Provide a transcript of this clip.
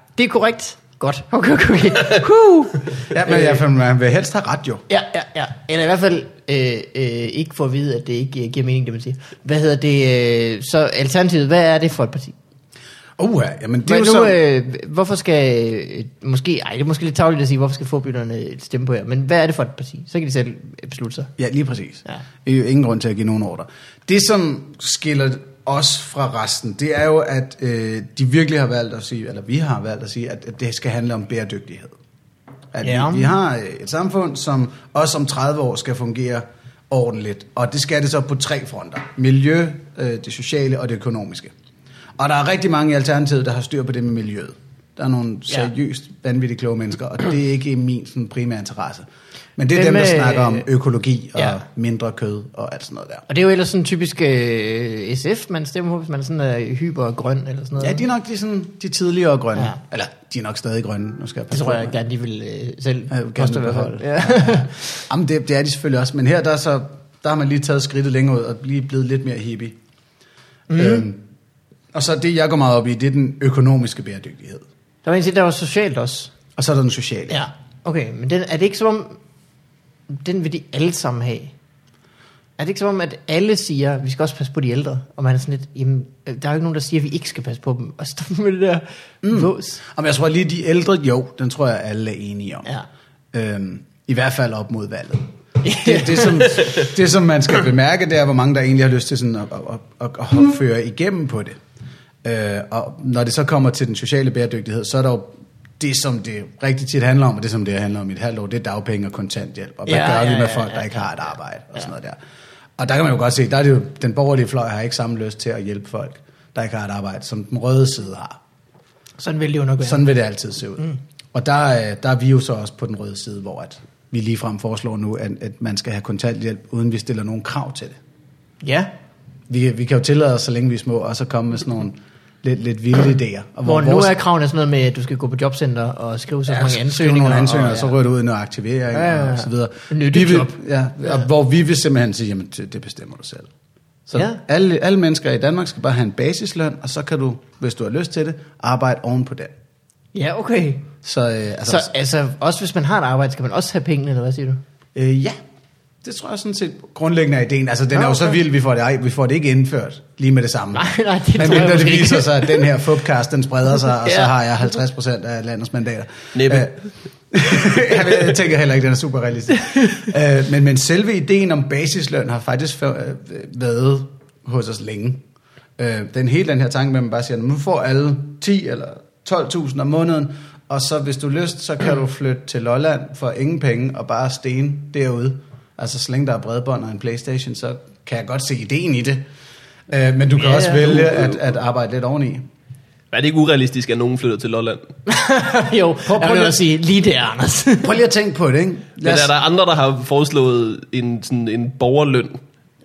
Det er korrekt. Godt. Okay, okay, okay. Huh. Ja, Øh. men jeg, for man vil helst have ret jo. Ja, ja, ja. Eller i hvert fald øh, øh, ikke for at vide, at det ikke øh, giver mening, det man siger. Hvad hedder det? Øh, så alternativet, hvad er det for et parti? Uh, jamen det Det er jo nu, så... øh, hvorfor skal, øh, måske, ej, det er måske lidt tavligt at sige, hvorfor skal forbytterne stemme på jer, men hvad er det for et parti? Så kan de selv øh, beslutte sig. Ja, lige præcis. Ja. Det er jo ingen grund til at give nogen ordre. Det, som skiller os fra resten, det er jo, at øh, de virkelig har valgt at sige, eller vi har valgt at sige, at, at det skal handle om bæredygtighed. At Ja. vi, vi har øh, et samfund, som også om 30 år skal fungere ordentligt, og det skal det så på tre fronter. Miljø, øh, det sociale og det økonomiske. Og der er rigtig mange i Alternativet, der har styr på det med miljøet. Der er nogle Ja. seriøst vanvittigt kloge mennesker, og det er ikke min sådan, primære interesse. Men det er Hvem, dem, der øh, snakker om økologi og Ja. ja. mindre kød og alt sådan noget der. Og det er jo ellers sådan typisk øh, SF, man stemmer på, hvis man er sådan øh, hypergrøn eller sådan noget. Ja, de er nok de, sådan, de tidligere grønne. Ja. Ja. Eller, de er nok stadig grønne. Nu skal jeg Det passe tror på jeg med. gerne, de vil øh, selv Ja, jeg vil gerne påstå i hvert fald. beholde. Ja. Jamen, det, det er de selvfølgelig også. Men her, der, er så, der har man lige taget skridtet længere ud og lige blevet lidt mere hippie. Mhm. Mm. Øhm, og så det, jeg går meget op i, det er den økonomiske bæredygtighed. Der var en ting, der var socialt også. Og så er der den sociale. Ja, okay, men den, er det ikke som om, den vil de alle sammen have? Er det ikke som om, at alle siger, at vi skal også passe på de ældre? Og man er sådan lidt, jamen, øh, der er jo ikke nogen, der siger, at vi ikke skal passe på dem. Og stå med det der mm. vås. Jamen, jeg tror lige, de ældre, jo, den tror jeg, alle er enige om. Ja. Øhm, I hvert fald op mod valget. Det, det, som, det, som man skal bemærke, det er, hvor mange der egentlig har lyst til sådan at, at, at, at føre igennem på det. Øh, og når det så kommer til den sociale bæredygtighed, så er der jo det, som det rigtig tit handler om, og det, som det handler om i et halvt år, det er dagpenge og kontanthjælp. Og hvad Ja, ja, gør vi ja, med ja, folk, ja, der ikke har et arbejde og sådan noget der. Og der kan man jo godt se, der er det jo, den borgerlige fløj har ikke samme lyst til at hjælpe folk, der ikke har et arbejde, som den røde side har. Sådan vil det jo nok være. Sådan vil det altid se ud. Mm. Og der, er- der er vi jo så også på den røde side, hvor at vi ligefrem foreslår nu, at, at man skal have kontanthjælp, uden vi stiller nogen krav til det. Ja, Vi, vi kan jo tillade os, så længe vi er små, også at komme med sådan nogle lidt, lidt vilde idéer. Og hvor, hvor nu vores- er kravene sådan noget med, at du skal gå på jobcenter og skrive så Ja, mange skrive ansøgninger. nogle ansøgninger, og, og, så rører du ud i noget aktivering Ja, ja, ja. og så videre. Nyttig vi vil, job. ja, og hvor vi vil simpelthen sige, jamen det, det bestemmer du selv. Så Ja. ja. alle, alle mennesker i Danmark skal bare have en basisløn, og så kan du, hvis du har lyst til det, arbejde oven på den. Ja, okay. Så, øh, altså, Så altså, også hvis man har et arbejde, skal man også have pengene, eller hvad siger du? øh, ja, det tror jeg sådan set grundlæggende er ideen. Altså den Nå, er jo så okay. vild, vi får det, ej, vi får det ikke indført lige med det samme. Nej, nej, det Men tror jeg mindre det måske viser ikke. sig, at den her fupcast, den spreder sig, og så Ja. har jeg 50% af landets mandater. Næppe. Øh, jeg tænker heller ikke, den er super realistisk. Øh, men, men selve ideen om basisløn har faktisk fa- øh, været hos os længe. Øh, den hele den her tanke med, at man bare siger, nu får alle 10 eller 12.000 om måneden, og så hvis du har lyst, så kan du flytte til Lolland for ingen penge og bare sten derude. Altså så længe der er bredbånd og en Playstation, så kan jeg godt se ideen i det. Øh, men du kan Ja, ja, også ja. vælge at, at arbejde lidt oveni. Er det ikke urealistisk, at nogen flytter til Lolland? jo, prøv jeg vil lige- også sige, lige der, Anders. Prøv lige at tænke på det, ikke? Men er der andre, der har foreslået en, sådan en borgerløn